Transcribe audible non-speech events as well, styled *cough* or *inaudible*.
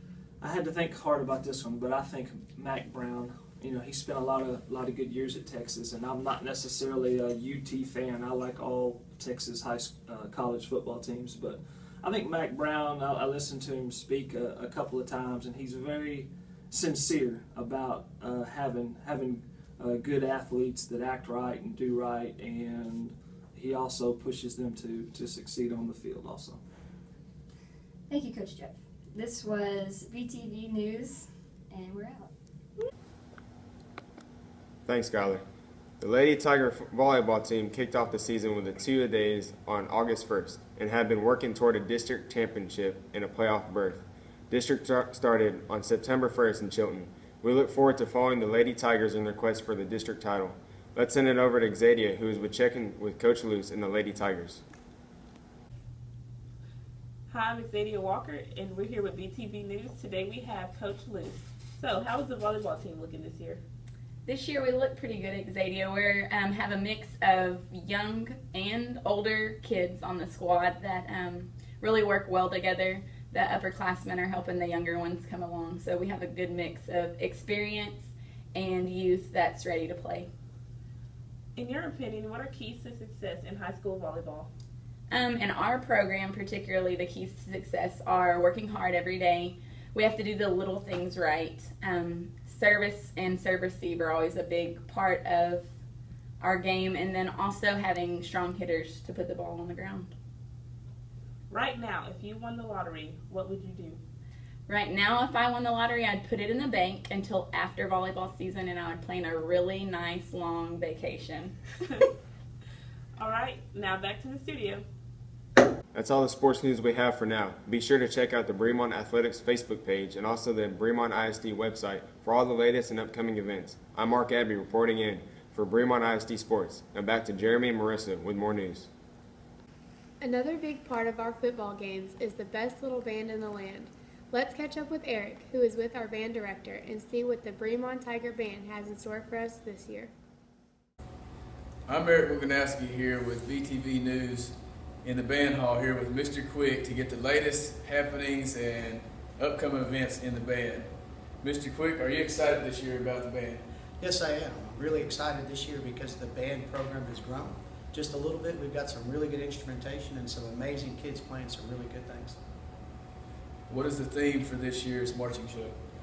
I had to think hard about this one, but I think Mack Brown. You know, he spent a lot of lot of good years at Texas, and I'm not necessarily a UT fan. I like all Texas high uh, college football teams, but I think Mack Brown. I, I listened to him speak a, a, couple of times, and he's very sincere about uh, having having uh, good athletes that act right and do right, and he also pushes them to to succeed on the field also. Thank you, Coach Jeff. This was BTV News, and we're out. Thanks, Skyler. The Lady Tiger volleyball team kicked off the season with a two-a-days on August 1st and have been working toward a district championship and a playoff berth. District started on September 1st in Chilton. We look forward to following the Lady Tigers in their quest for the district title. Let's send it over to Xadia, who is with checking with Coach Luce and the Lady Tigers. Hi, I'm Xadia Walker, and we're here with BTV News. Today we have Coach Luce. So, how is the volleyball team looking this year? This year we look pretty good at Xadia. We um, have a mix of young and older kids on the squad that um, really work well together. The upperclassmen are helping the younger ones come along. So we have a good mix of experience and youth that's ready to play. In your opinion, what are keys to success in high school volleyball? Um, in our program, particularly, the keys to success are working hard every day. We have to do the little things right. Um, service and serve receive are always a big part of our game, and then also having strong hitters to put the ball on the ground. Right now, if you won the lottery, what would you do? Right now, if I won the lottery, I'd put it in the bank until after volleyball season, and I would plan a really nice long vacation. *laughs* All right, now back to the studio. That's all the sports news we have for now. Be sure to check out the Bremond Athletics Facebook page and also the Bremond ISD website for all the latest and upcoming events. I'm Mark Abbey reporting in for Bremond ISD Sports. Now back to Jeremy and Marissa with more news. Another big part of our football games is the best little band in the land. Let's catch up with Eric, who is with our band director, and see what the Bremond Tiger Band has in store for us this year. I'm Eric Wuganaski here with BTV News in the band hall here with Mr. Quick to get the latest happenings and upcoming events in the band. Mr. Quick, are you excited this year about the band? Yes, I am. I'm really excited this year because the band program has grown just a little bit. We've got some really good instrumentation and some amazing kids playing some really good things. What is the theme for this year's marching show?